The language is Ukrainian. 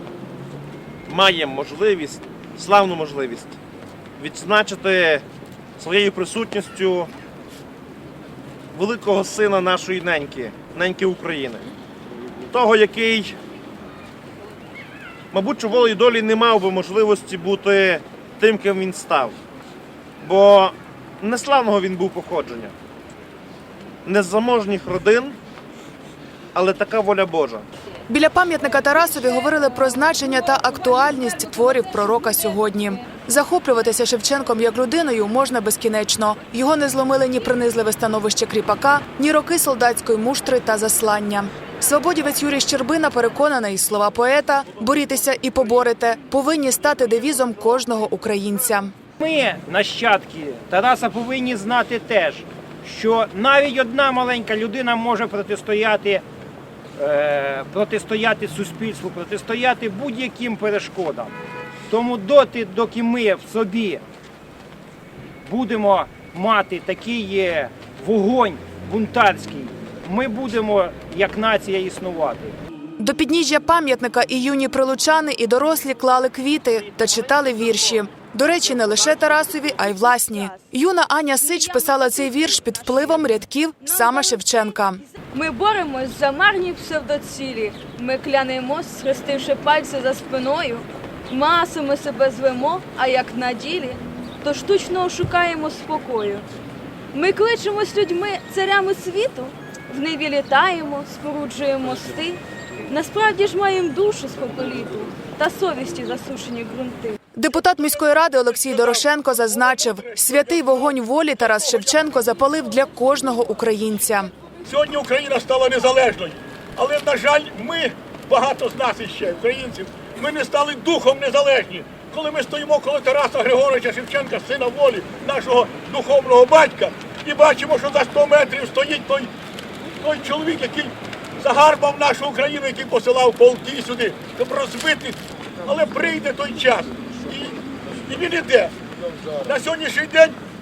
маємо можливість, славну можливість відзначити своєю присутністю великого сина нашої неньки, неньки України. Того, який, мабуть, волею долі не мав би можливості бути тим, ким він став. Бо не славного він був походження, не з заможніх родин, але така воля Божа. Біля пам'ятника Тарасові говорили про значення та актуальність творів пророка сьогодні. Захоплюватися Шевченком як людиною можна безкінечно. Його не зломили ні принизливе становище кріпака, ні роки солдатської муштри та заслання. Свободівець Юрій Щербина переконаний, слова поета борітеся і поборете повинні стати девізом кожного українця. Ми, нащадки Тараса, повинні знати теж, що навіть одна маленька людина може протистояти, е, протистояти суспільству, протистояти будь-яким перешкодам. Тому доти, доки ми в собі будемо мати такий вогонь бунтарський, ми будемо як нація існувати. До підніжжя пам'ятника і юні прилучани, і дорослі клали квіти та читали вірші. До речі, не лише Тарасові, а й власні. Юна Аня Сич писала цей вірш під впливом рядків саме Шевченка. Ми боремось за марні псевдоцілі. Ми клянемось, схрестивши пальці за спиною. Масами себе звемо, а як на ділі, то штучно шукаємо спокою. Ми кличемось людьми, царями світу, в ниві літаємо, споруджуємо мости. Насправді ж маємо душу споколіту та совісті засушені ґрунти. Депутат міської ради Олексій Дорошенко зазначив, святий вогонь волі Тарас Шевченко запалив для кожного українця. Сьогодні Україна стала незалежною, але на жаль, ми багато з нас іще, українців, ми не стали духом незалежні. Коли ми стоїмо коло Тараса Григоровича Шевченка, сина волі, нашого духовного батька, і бачимо, що за 100 метрів стоїть той, той чоловік, який загарбав нашу Україну, який посилав полки сюди, щоб розбити. Але прийде той час. І, і він іде. На сьогоднішній день